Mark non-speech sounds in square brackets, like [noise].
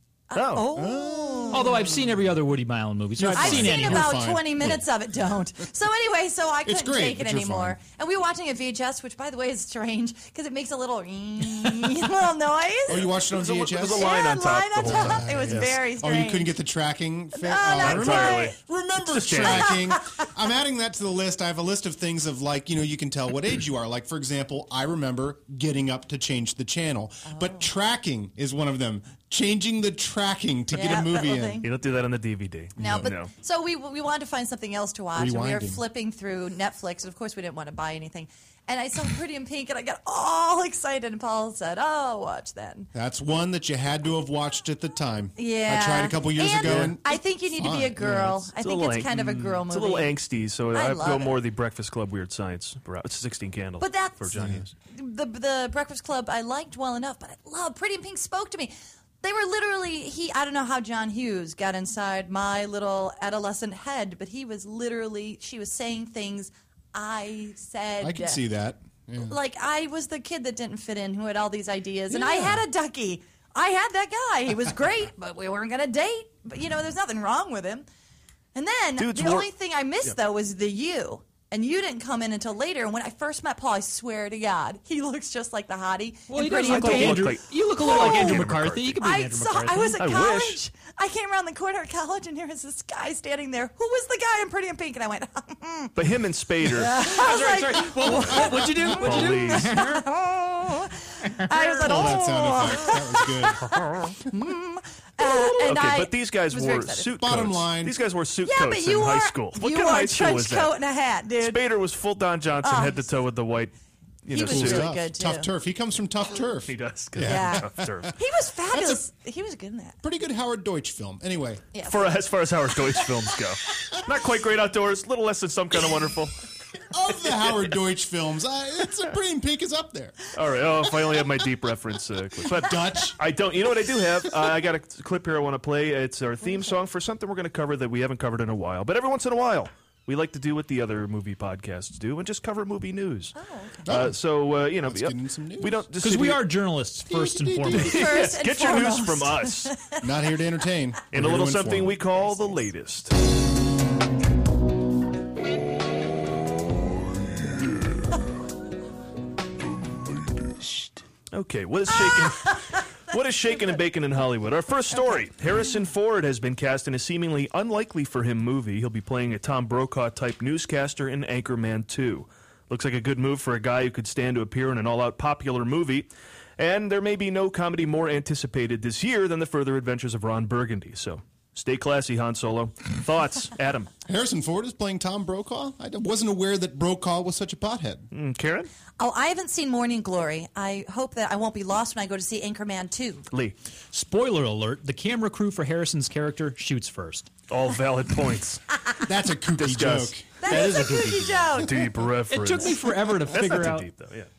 oh, Although I've seen every other Woody Allen movie, so I've, I've seen, Annie Hall. about You're fine. 20 minutes of it. Don't. So anyway, so I It's couldn't great, take it but you're anymore. fine. And we were watching a VHS, which by the way is strange because it makes a little [laughs] little noise. oh, you watched it on There's a- VHS. there's a line on top line the on whole top. time. It was Yes. very Oh, strange. you couldn't get the tracking. Fa- Oh, that's Entirely. right. Remember [laughs] [laughs] tracking. I'm adding that to the list. I have a list of things of like, you know, you can tell what age you are. Like, for example, I remember getting up to change the channel, Oh. but tracking is one of them. Changing the tracking to Yeah, get a that movie little in. thing. you don't do that on the DVD. No, but so we we wanted to find something else to watch, and we were Rewinding. flipping through Netflix, and of course we didn't want to buy anything. And I saw Pretty in Pink, and I got all [laughs] excited. And Paul said, "Oh, watch that." That's one that you had to have watched at the time. Yeah, I tried a couple years And ago, and I think you need to be a fun. girl. Yeah, I a think little it's ang- kind of a girl movie. It's a little angsty, so I I, have to go love it. more the Breakfast Club Weird Science route. It's 16 Candles But that's for John Hughes. the the Breakfast Club I liked well enough, but I love Pretty in Pink spoke to me. They were literally he I don't know how John Hughes got inside my little adolescent head, but he was literally she was saying things I said I can see that. Yeah. Mm. Like I was the kid that didn't fit in who had all these ideas and I had a ducky. I had that guy. He was great, [laughs] but we weren't gonna date. But you know, there's nothing wrong with him. And then Dudes the were- only thing I missed Yeah. though was the you. And you didn't come in until later. And when I first met Paul, I swear to God, [laughs] he looks just like the hottie. Well, in you don't Pretty look like in Pink. Andrew. Look like- you look a lot like Andrew Andrew McCarthy. McCarthy. You could be Oh. I Andrew saw. McCarthy. I was at I wish. college. I came around the corner at college, and here was this guy standing there. Who was the guy in Pretty in Pink? And I went, [laughs] But him and Spader, I was like, What'd you do? [laughs] What'd you do? please. oh. I was like, Oh, oh. that sound effect. [laughs] That was good. Uh, and okay, I but these guys was very wore excited. suit Bottom coats. line- These guys wore suit Yeah, coats but you in were high school. What you kind of wore high a school was trench coat that? and a hat, dude. Spader was full Don Johnson, head to toe with the white, you He know, was suit. really tough, good, too. tough turf. He comes from tough turf. He does. Yeah. Tough turf. He was fabulous. he was good in that. Pretty good Howard Deutsch film. Anyway, Yeah. For as far as Howard Deutsch films go, not quite great outdoors. Little less than some kind of wonderful. of [laughs] the Howard Deutsch films, I, it's a Pretty in Pink is up there. All right. Oh, if I only have my deep reference. Uh, clip. but Dutch. I don't. You know what I do have? Uh, I got a clip here I want to play. It's our theme song for something we're going to cover that we haven't covered in a while. But every once in a while, we like to do what the other movie podcasts do and just cover movie news. Oh, uh, so uh, you know, Let's yep. get in some news. we don't just Because sit we here- are journalists first [laughs] and foremost. First and Get your news foremost. from [laughs] us Not here to and entertain. We're a here little to something inform. we call the latest. [laughs] Okay, what is [laughs] shaking? what is shaking and baking in Hollywood? Our first story: Harrison Ford has been cast in a seemingly unlikely for him movie. He'll be playing a Tom Brokaw type newscaster in Anchorman 2. Looks like a good move for a guy who could stand to appear in an all-out popular movie. And there may be no comedy more anticipated this year than the further adventures of Ron Burgundy. So stay classy, Han Solo. [laughs] Thoughts, Adam? Harrison Ford is playing Tom Brokaw. I wasn't aware that Brokaw was such a pothead. Mm, Karen? Oh, I haven't seen Morning Glory. I hope that I won't be lost when I go to see Anchorman 2. Lee. Spoiler alert: the camera crew for Harrison's character shoots first. All valid points. That's a [laughs] kooky Discuss. joke. that is, a kooky joke. Deep It reference. took me forever to That's not figure too out. deep, though. Yeah.